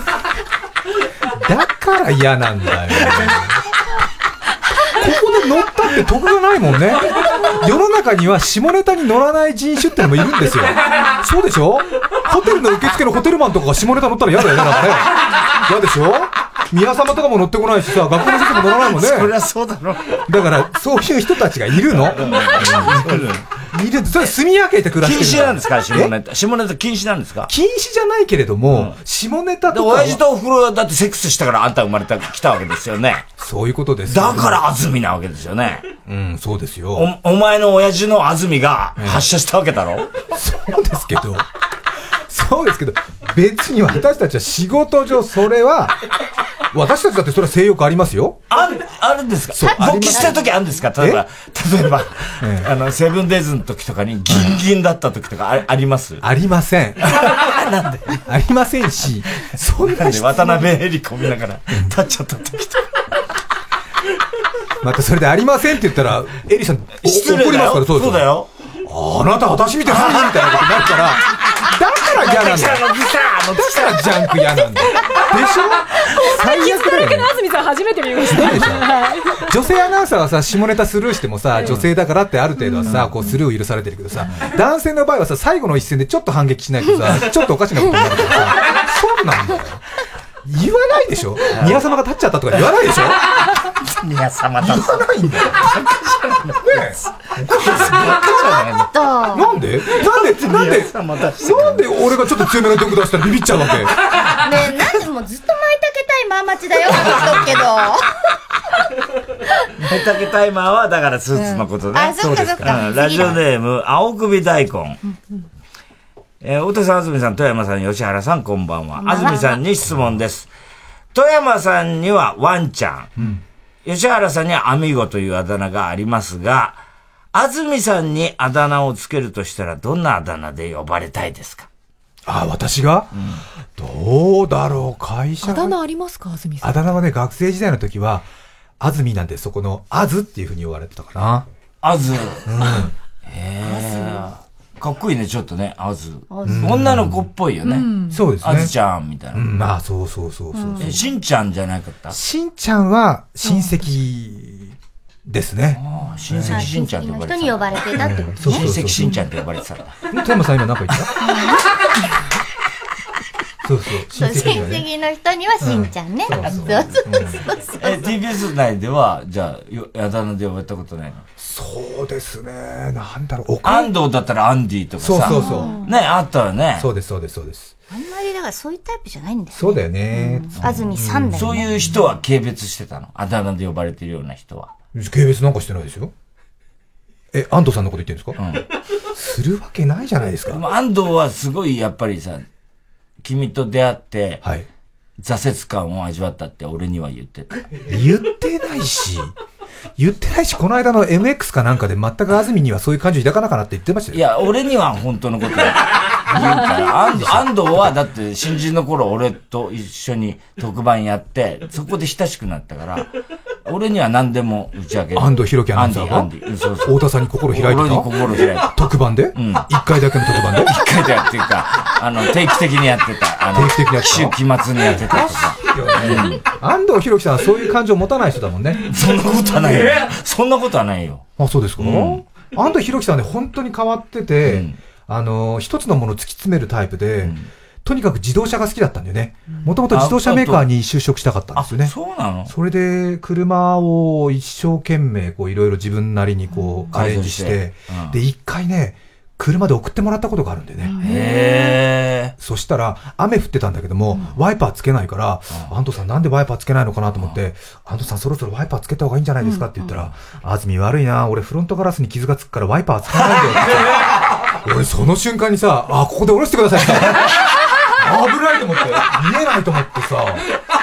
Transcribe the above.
だから嫌なんだよ。ここで乗ったって得がないもんね。世の中には下ネタに乗らない人種ってのもいるんですよ。そうでしょホテルの受付のホテルマンとかが下ネタ乗ったら嫌だよね、なんかね。嫌でしょ宮様とかも乗ってこないしさ、学校の先生も乗らないもん ね。そりゃそうだろ。だから、そういう人たちがいるの。いる。それ、住み分けて暮らして禁る。止なんですか下えネタ。下ネタ禁止なんですか禁止じゃないけれども、下ネタで、とかは。親父とおふくろはだってセックスしたからあんた生まれた、来たわけですよね。そういうことです。だから安住なわけですよね。うん、そうですよ。お、お前の親父の安住が発射したわけだろ、そうですけど、そうですけど、別に私たちは仕事上、それは、私たちだってそれは性欲ありますよ。ある、あるんですかそうあり勃ます起した時あるんですか例えば、 例えば、あの、セブンデイズの時とかにギンギンだった時とかあありますありません。なんでありませ んし、そんななんで質問渡辺恵理子見ながら立っちゃった時とか。 またそれでありませんって言ったら、エリさん、お失礼怒りだまよすから、そうでそすうだよ。 あなた私見て不利みたいなことになるから、だから嫌なんだよ。乗ってきただからジャンク嫌なんだよ。でしょ最悪だよね。安住さん初めて見ました。そうでしょはい女性アナウンサーはさ、下ネタスルーしてもさ、女性だからってある程度はさ、こうスルーを許されてるけどさ、男性の場合はさ、最後の一戦でちょっと反撃しないとさ、ちょっとおかしなことになるからさ、そうなんだよ。言わないでしょ宮様が立っちゃったとか言わないでしょ宮様言わないんだよ。なんでなんでなんでなんで俺がちょっと強めの毒出したらビビっちゃうわけねえ、なんでもうずっと舞いたけたいママチだよって言っとくけど。メタケタイマーは、だからスーツのことね。うんあそっかそっかうん次だラジオネーム、青首大根。えー、太田さん、安住さん、富山さん、吉原さん、こんばんは。んばんは安住さんに質問です。富山さんにはワンちゃん。吉原さんにはアミゴというあだ名がありますが、安住さんにあだ名をつけるとしたら、どんなあだ名で呼ばれたいですかあ、私が、どうだろう、会社あだ名ありますか、安住さん。あだ名はね、学生時代の時は、安住なんで、そこの、あずっていうふうに呼ばれてたかな。あず。うん。へかっこいいね、ちょっとね、あず。あず女の子っぽいよね。うんそうですねあずちゃん、みたいな。うんあ、そうそうそうそうそうえしんちゃんじゃなかったしんちゃんは、親戚ですね。親戚しんちゃんって呼ばれてた。人に呼ばれてたってことそうそうそう親戚しんちゃんって呼ばれてたんだ。富山さん今なん か言ったそうそう、そ親う親戚だね。戚の人にはしんちゃんね。そうそうそうそう。え、TBS 内では、じゃあ、よあだ名で呼ばれたことないのそうですね。なんだろう、お安藤だったらアンディとかさ。そうそうそうね、あったよね。そうです、そうです、そうです。あんまりだからそういうタイプじゃないんだよ。そうだよね。安住さんだよそうね。いう人は軽蔑してたの。あだ名で呼ばれてるような人は。軽蔑なんかしてないですよ。え、安藤さんのこと言ってるんですかするわけないじゃないですか。でも安藤はすごいやっぱりさ、君と出会って、挫折感を味わったって俺には言ってた。言ってないし、言ってないし、この間の MX かなんかで全く安住にはそういう感情抱かなかなって言ってましたよ。いや、俺には本当のこと言うから、安藤安藤はだって新人の頃俺と一緒に特番やって、そこで親しくなったから、俺には何でも打ち明ける。安藤弘樹アナウンサーアンディ、アンディうんそうそう。太田さんに心開いてた俺に心開いてた。特番で一、回だけの特番で一回だよっていうか、あの、定期的にやってた。あの、定期的にやってた期期末にやってたとか。安藤博樹さんはそういう感情持たない人だもんね。そんなことはないよ。そんなことはないよ。あ、そうですか、うん安藤博樹さんはね、本当に変わってて、あの、一つのものを突き詰めるタイプで、とにかく自動車が好きだったんだよね。もともと自動車メーカーに就職したかったんですよね。そうなのそれで、車を一生懸命、こう、いろいろ自分なりに、こう、アレンジし改て造してうん、で、一回ね、車で送ってもらったことがあるんでね。へそしたら、雨降ってたんだけども、ワイパーつけないから、安藤さんなんでワイパーつけないのかなと思って、安藤さんそろそろワイパーつけた方がいいんじゃないですかって言ったら、安住悪いな、俺フロントガラスに傷がつくからワイパーつかないでよ って。俺その瞬間にさ、あ、ここで下ろしてくださいって。危ないと思って、見えないと思ってさ、